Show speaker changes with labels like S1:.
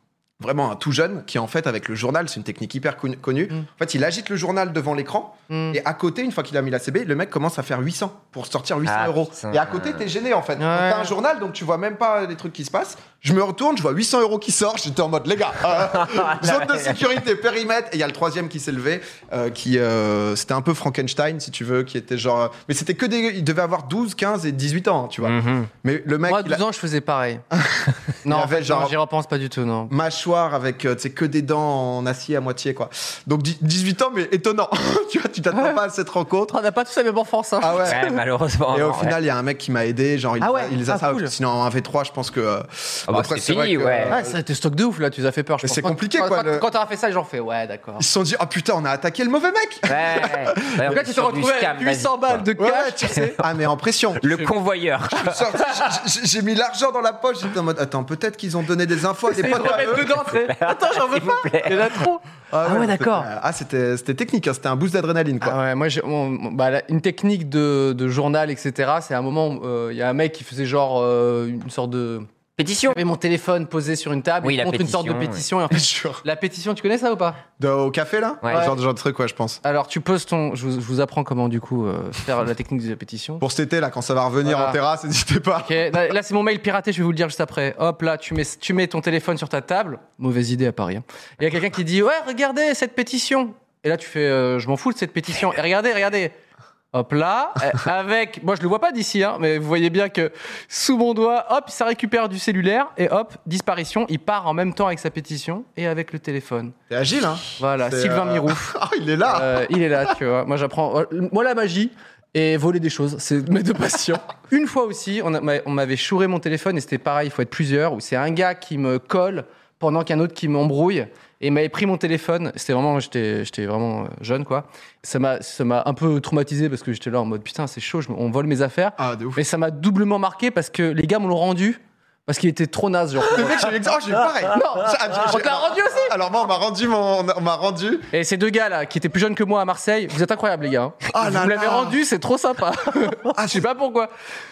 S1: vraiment un tout jeune qui, en fait, avec le journal, c'est une technique hyper connu- connue. En fait, il agite le journal devant l'écran.
S2: Mm.
S1: Et à côté, une fois qu'il a mis la CB, le mec commence à faire 800 pour sortir 800
S3: Ah,
S1: euros.
S3: putain.
S1: Et à côté, t'es gêné, en fait. Donc,
S2: Ouais.
S1: T'as un journal, donc tu vois même pas les trucs qui se passent. Je me retourne, je vois 800 euros qui sortent. J'étais en mode, les gars, euh, zone de sécurité, périmètre. Et il y a le troisième qui s'est levé, euh, qui euh, c'était un peu Frankenstein, si tu veux, qui était genre. euh, Mais c'était que des. Il devait avoir 12, 15 et 18 ans, hein, tu vois. Mais le mec,
S2: Moi, à
S1: il a
S2: 12 ans, je faisais pareil. Non,
S1: Il
S2: en
S1: avait
S2: fait,
S1: genre-
S2: non, j'y repense pas du tout, non.
S1: mâchoire avec euh, tu sais, que des dents en acier à moitié, quoi. Donc dix- 18 ans, mais étonnant. tu vois, tu t'attends pas à cette rencontre.
S2: On n'a pas tous la même enfance, hein.
S1: Ah ouais.
S3: Ouais, malheureusement.
S1: Et au
S3: non, Ah, ouais.
S1: final, il y a un mec qui m'a aidé, genre il,
S2: Ah ouais,
S1: il les a
S2: ah,
S1: ça.
S2: cool.
S1: Sinon, en 1v3, je pense que. euh,
S3: Ah bah, c'est fini, ouais.
S1: euh,
S2: Ah, ça a été stock de ouf là, tu les as fait peur. Je
S1: Mais
S2: pense.
S1: c'est
S2: Quand-
S1: compliqué,
S2: quand-
S1: quoi,
S2: Quand,
S1: le-
S2: quand t'auras fait ça, j'en fais ouais, d'accord.
S1: Ils se sont dit, oh putain, on a attaqué le mauvais mec
S3: Ouais, ouais.
S2: Le gars, tu te
S3: Sur du
S2: retrouves avec
S3: scam, vas-y,
S2: 800
S3: quoi.
S2: balles de
S1: Ouais,
S2: cash.
S1: tu sais. Ah, mais en pression.
S3: Le convoyeur.
S1: Je suis sorti, j'ai- j'ai- J'ai mis l'argent dans la poche, j'étais en mode, attends, peut-être qu'ils ont donné des infos à des
S2: Et
S1: potes.
S2: pas
S1: à eux.
S2: mettre dedans, tu sais. Attends, j'en veux
S3: S'il vous
S2: pas.
S3: plaît.
S2: Il y en a trop.
S1: Ah
S2: ouais,
S1: c'était-
S2: d'accord.
S1: Ah, c'était c'était technique, hein, c'était un boost d'adrénaline, quoi.
S2: Ah ouais, moi, j'ai- on- on- bah, la- une technique de, de journal, etc. C'est un moment, où, euh, il y a un mec qui faisait genre euh, une sorte de.
S3: Pétition.
S2: J'avais mon téléphone posé sur une table,
S3: Oui,
S2: il
S3: la
S2: montre une sorte de
S3: pétition,
S2: pétition. et en fait-
S1: Jure.
S2: la pétition, tu connais ça ou pas
S1: De- au café, là
S3: Ouais.
S1: Ce genre, de- genre de truc, ouais, je pense.
S2: Alors, tu poses ton. Je vous, je vous apprends comment, du coup, euh, faire la technique de la pétition.
S1: Pour cet été, là, quand ça va revenir
S2: Voilà.
S1: en terrasse, n'hésitez pas.
S2: Ok, là, là, c'est mon mail piraté, je vais vous le dire juste après. Hop là, tu mets, tu mets ton téléphone sur ta table. Mauvaise idée à Paris. hein. Il y a quelqu'un qui dit Ouais, regardez cette pétition. Et là, tu fais euh, Je m'en fous de cette pétition. Et regardez, regardez. Hop là, euh, avec. Moi, je le vois pas d'ici, hein, mais vous voyez bien que sous mon doigt, hop, ça récupère du cellulaire et hop, disparition. Il part en même temps avec sa pétition et avec le téléphone.
S1: T'es agile, hein
S2: Voilà,
S1: C'est,
S2: Sylvain
S1: euh,
S2: Mirou.
S1: Ah, il est là
S2: Euh, il est là, tu vois. Moi, j'apprends. euh, Moi, la magie et voler des choses, c'est mes deux passions. Une fois aussi, on a- on m'avait chouré mon téléphone et c'était pareil, il faut être plusieurs, où c'est un gars qui me colle pendant qu'un autre qui m'embrouille et il m'avait pris mon téléphone. C'était vraiment, j'étais j'étais vraiment euh, jeune, quoi. Ça m'a ça m'a un peu traumatisé parce que j'étais là en mode putain, c'est chaud, je me- on vole mes affaires.
S1: Ah, de ouf.
S2: Mais ça m'a doublement marqué parce que les gars me l'ont rendu parce qu'il était trop naze, genre.
S1: Le mec, j'ai l'exemple, oh, j'ai eu pareil.
S2: Non,
S1: Ça- ah, j'ai-
S2: on te l'a rendu aussi
S1: Alors moi, on m'a rendu mon, on m'a rendu.
S2: Et ces deux gars là, qui étaient plus jeunes que moi à Marseille, vous êtes incroyables les gars. hein.
S1: Ah
S2: vous
S1: là
S2: me l'avez
S1: là.
S2: rendu, c'est trop sympa.
S1: Ah,
S2: Je sais pas pourquoi.